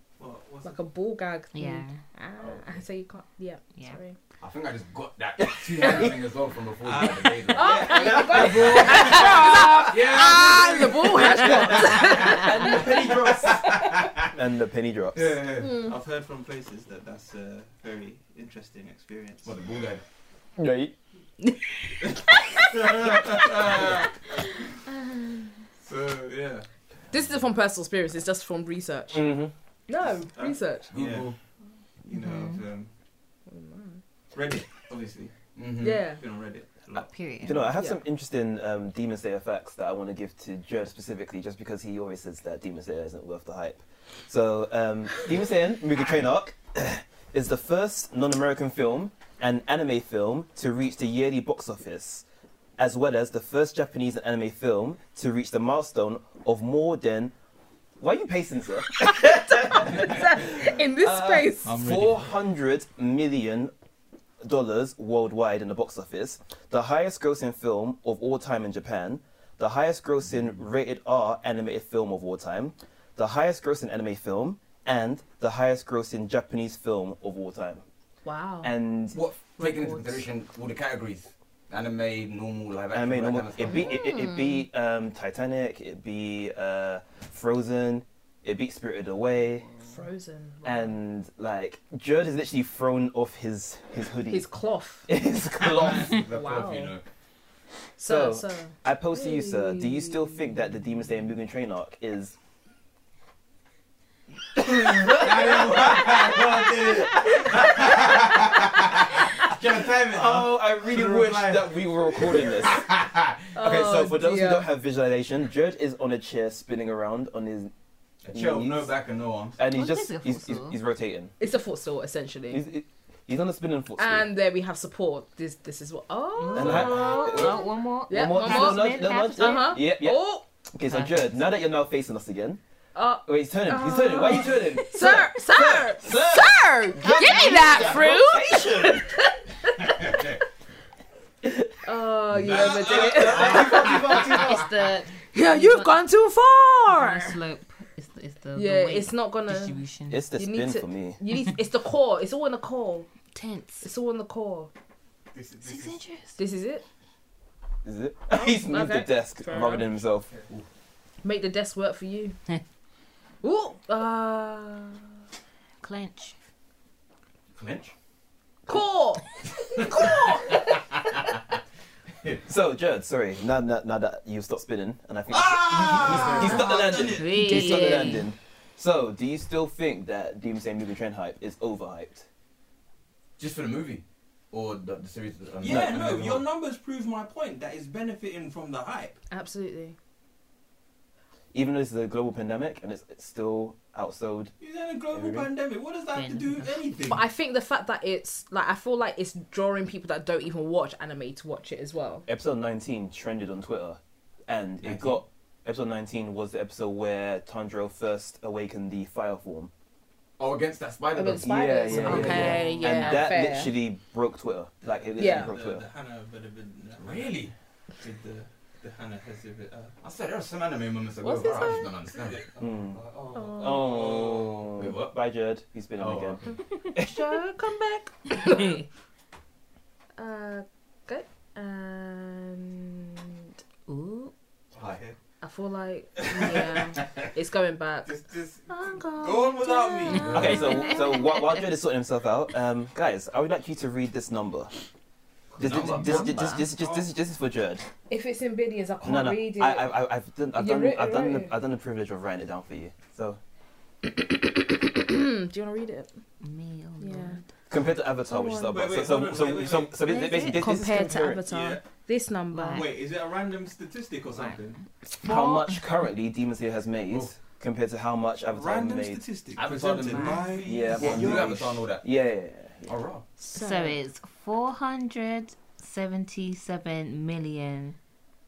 what- what's like a ball gag. thing. Yeah. Ah, so you can't. Yeah. Yeah. Sorry. I think I just got that two-handed thing as well from before. the other day, Oh. though. yeah. Ah, the ball has and the penny drops. and the penny drops. yeah. I've heard from places that that's a very interesting experience. What the bull guy? Right. So yeah, This isn't from personal experience. It's just from research. Mm-hmm. No research. Google, you know, um, Reddit, obviously. Hmm. Mm-hmm. Yeah. Been on Reddit a lot. Period. You know, I have Yeah. some interesting um, Demon Slayer facts that I want to give to Jared specifically, just because he always says that Demon Slayer isn't worth the hype. So, um, Demon Slayer Mugen Train Arc is the first non-American film and anime film to reach the yearly box office, as well as the first Japanese anime film to reach the milestone of more than. Why are you pacing, sir? In this Uh, space. I'm ready. Four hundred million dollars worldwide in the box office, the highest grossing film of all time in Japan, the highest grossing Mm. rated R animated film of all time, the highest grossing anime film, and the highest grossing Japanese film of all time. Wow. And What taking into Records. consideration all the categories, anime, normal, live action, I mean, all that normal, kind of it stuff. beat it, it, it beat um, Titanic, it beat uh, Frozen, it beat Spirited Away, Frozen. and like Jerd is literally thrown off his his hoodie. his cloth. It's cloth. The Wow. fourth, you know. So, So- so I pose to you, sir. Do you still think that the Demon Slayer Mugen Train arc is? Can I time it? Oh, I really Should wish reply. that we were recording this. okay, so Oh, for those dear. who don't have visualization, Jared is on a chair spinning around on his, Oh. A chill, no back and no arms. and he's Oh, just this is a he's, he's, footstool. he's rotating. it's a footstool essentially. He's, he's on a spinning footstool. and there we have support. This this is what. Oh. And I- Oh, oh, one more. Uh-huh. Yeah, more. one No, more. no, no, no, Half no. Uh huh. Yeah, yeah. Oh. Okay, so Jared, now that you're now facing us again, Uh, wait, he's turning. He's turning. Why are you turning? sir, sir, Sir, Sir, give me that fruit. rotation. Oh, you overdid it. It's the Yeah, you've gone too far. slope. It's the, it's the, Yeah, the weight it's not gonna. distribution. It's the You need spin to- for me. You need. It's the core. It's all in the core. tense. It's all in the core. This is, Six this is, inches. This is it. Is it? he's moved Oh, okay. the desk Fair rather than himself. Make the desk work for you. Ooh. Uh, Clench. clench. core. So, Jared, sorry. Now, now, now that you've stopped spinning, and I think Ah. he's, he's, he's stuck the landing. He's stuck the Really? landing. So, do you still think that Demon Slayer Mugen Train hype is overhyped? Just for the movie. Or the, the series. um, Yeah, No, no, no, your numbers prove my point that it's benefiting from the hype. Absolutely. Even though it's a global pandemic and it's, it's still outsold. You're in a global There we go. pandemic. What does that have to do with anything? But I think the fact that it's like I feel like it's drawing people that don't even watch anime to watch it as well. Episode 19 trended on Twitter, and it 19? got. Episode 19 was the episode where Tanjiro first awakened the fire form. Oh, against that spider. Against dog. Spiders. yeah, yeah, okay, yeah, and that fair. literally broke Twitter. Like, it literally Yeah. the, broke Twitter. the Hannah, but the, the, Really? the, the Hannah has it. Uh, I said there are some anime moments ago. What's this I just don't understand it. Mm. oh, Oh. Wait, what? Bye, Jared. He's spinning Oh. again. Sure, come back. uh, good. And Ooh. Hi. I feel like yeah, it's going back. Just, just I'm go on going without me. down. Okay, so so while, while Jared is sorting himself out, um, guys, I would like you to read this number. This this Number? this this, Number? this, this, this, this is for Jared. if it's in billions, I can't No, no, I, read it. I, I- I've done, I've You done, wrote it, I've done, wrote the, it. I've done the privilege of writing it down for you. So Hmm, Do you want to read it? Me, oh Yeah. lord. compared to Avatar, which is Wait, about so wait, so hold on, so wait, wait, so wait. so basically this, this is Compared to comparing Avatar, Yeah. this number. Right. Oh, Wait, is it a random statistic or something? how much currently Demon Slayer has made Oh. compared to how much Avatar has Random made. statistic Avatar presented the by movie. Yeah, What, but you you- Avatar and all that. Yeah, yeah, yeah, yeah. Oh, right. So, it's 477 million